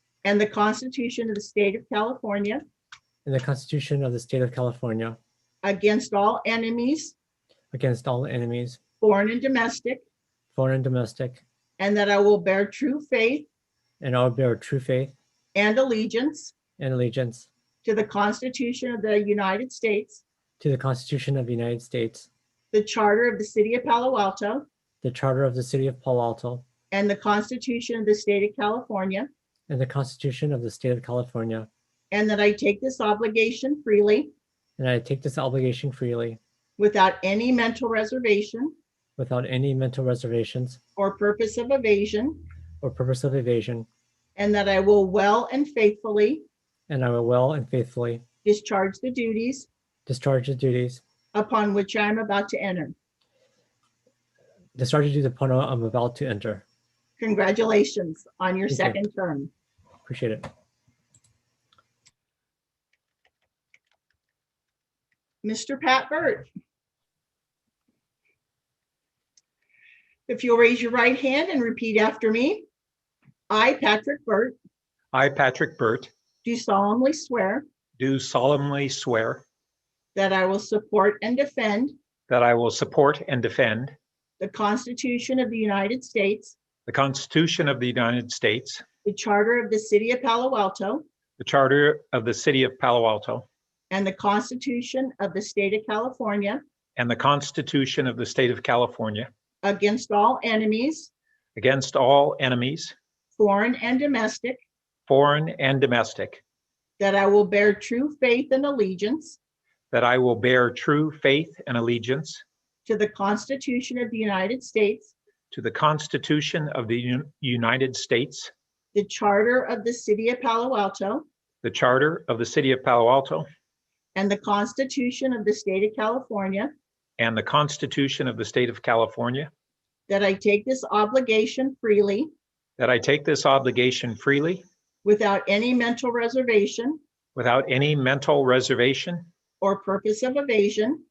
and the Constitution of the State of California and the Constitution of the State of California against all enemies, against all enemies, foreign and domestic, foreign and domestic, and that I will bear true faith and I will bear true faith and allegiance and allegiance to the Constitution of the United States, to the Constitution of the United States, the Charter of the City of Palo Alto, the Charter of the City of Palo Alto, and the Constitution of the State of California, and the Constitution of the State of California, and that I take this obligation freely and I take this obligation freely without any mental reservation without any mental reservations or purpose of evasion, or purpose of evasion, and that I will well and faithfully and I will well and faithfully discharge the duties discharge the duties, upon which I am about to enter. discharge the duties upon which I'm about to enter. Congratulations on your Thank you. second term. Appreciate it. Mr. Pat Burt. If you'll raise your right hand and repeat after me. I, Patrick Burt, I, Patrick Burt, do solemnly swear do solemnly swear that I will support and defend that I will support and defend the Constitution of the United States, the Constitution of the United States, the Charter of the City of Palo Alto, the Charter of the City of Palo Alto, and the Constitution of the State of California and the Constitution of the State of California against all enemies, against all enemies, foreign and domestic, foreign and domestic, that I will bear true faith and allegiance that I will bear true faith and allegiance to the Constitution of the United States, to the Constitution of the Un- United States, the Charter of the City of Palo Alto, the Charter of the City of Palo Alto, and the Constitution of the State of California, and the Constitution of the State of California, that I take this obligation freely that I take this obligation freely without any mental reservation without any mental reservation or purpose of evasion,